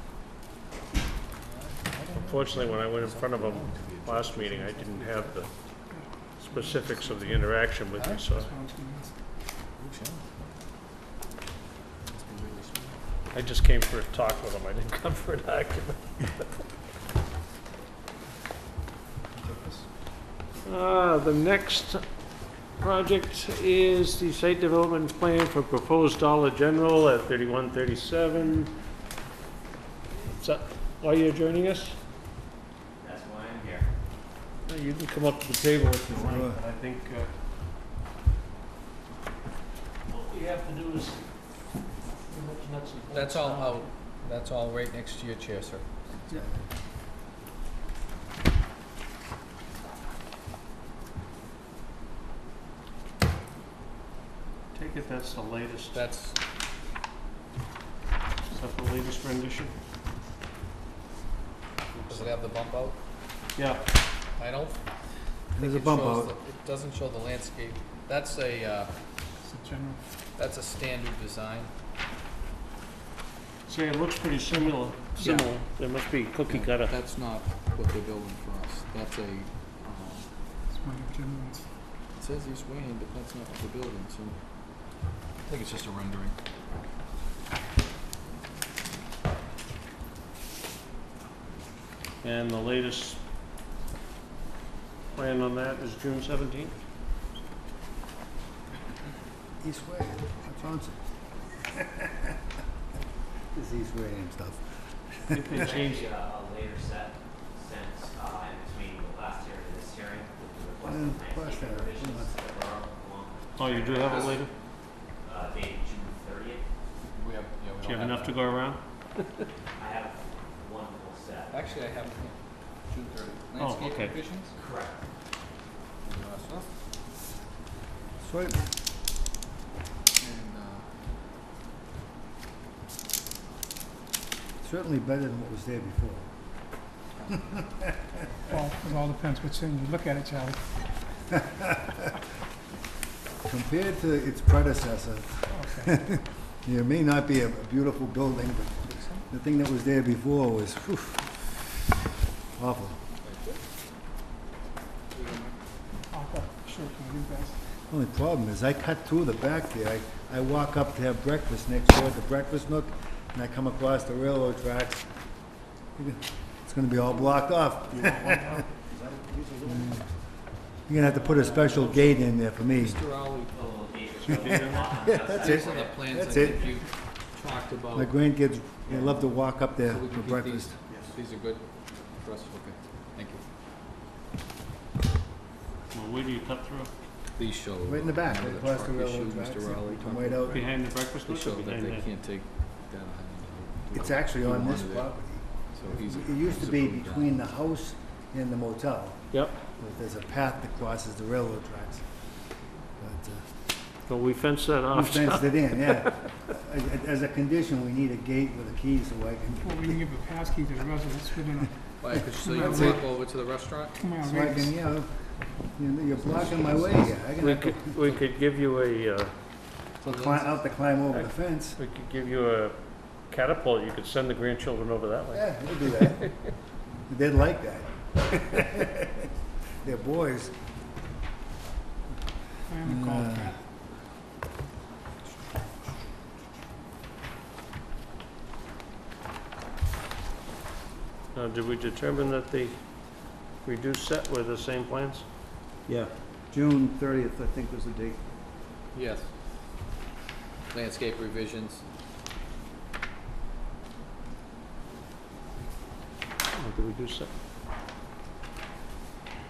Unfortunately, when I went in front of them last meeting, I didn't have the specifics uh, of the interaction with you, so I just came for a talk with them. I didn't come for an argument. Uh, The next project is the site development plan for proposed Dollar General at 3137. Is that why you're joining us? That's why I'm here. Uh, You can come up to the table if you want, Sure. but I think uh, what we have to do is... That's all out, that's all right next to your chair, sir. Take it that's the latest, is That's, that the latest rendition? does it have the bump out? Yeah, I don't think There's a it bump shows, the- out. it doesn't show the landscape. That's a, uh, that's a standard design. see, it looks pretty similar, similar. There must be cookie cutter. That's not what they're building for us. That's a, um, it says East Wayne, but that's not what they're building, so. I think it's just a rendering. And the latest plan on that is June 17th? East Way, I found it. It's East Way and stuff. If they change Actually, uh, a later set since, uh, in between the last hearing and this hearing, with the Mm, request plus of that, landscape revisions mm. that were along, Oh, you do have it later? uh, dated June thirtieth. We have, yeah, we don't have. Do you have enough to go around? I have one whole set. Actually, I have, June thirty. Oh, Landscape okay. revisions? Correct. Uh, stuff. Sweet. And, uh, Certainly better than what was there before. Well, it all depends which thing you look at it, Charlie. Compared to its predecessor, it may not be a beautiful building, but the thing that was there before was whew, awful. I'll go, sure, can you guys? Only problem is, I cut through the back there. I, I walk up to have breakfast next door at the breakfast nook, and I come across the railroad tracks. It's gonna be all blocked off. You're gonna have to put a special gate in there for me. Mr. Rowley, A little date which Yeah, that's These it. are the plans I That's it. think you talked about. My grandkids, they love to walk up there So we for can keep breakfast. These are good for us, okay, thank you. Well, where do you cut through? These show. Right in the back, remember right across the truck issue, railroad Mr. tracks. Rowley you come talked right about. out. Behind the breakfast They nook show or that behind they the... can't take that island. It's actually on this Monitor. property. So he's. It used to he's be approved that. between the house and the motel, Yep, but there's a path that crosses the railroad tracks. But, uh, but we fenced that We off. fenced it in, yeah. As- As a condition, we need a gate with a key so I can, Well, we can give a pass key to the residents within Why, 'cause so you That's can walk over to the restaurant? a two-mile so I radius. can, you know, you know, you're blocking my way here. I can We have to could, we could give you a, uh, So that's- climb, out to climb over the fence. we could give you a catapult, you could send the grandchildren over that way. Yeah, we'll do that. They'd like that. They're boys. I am a golf cat. Now, did we determine that the reduced set were the same plans? Yeah, June thirtieth, I think was the date. Yes. Landscape revisions, Or did we do set?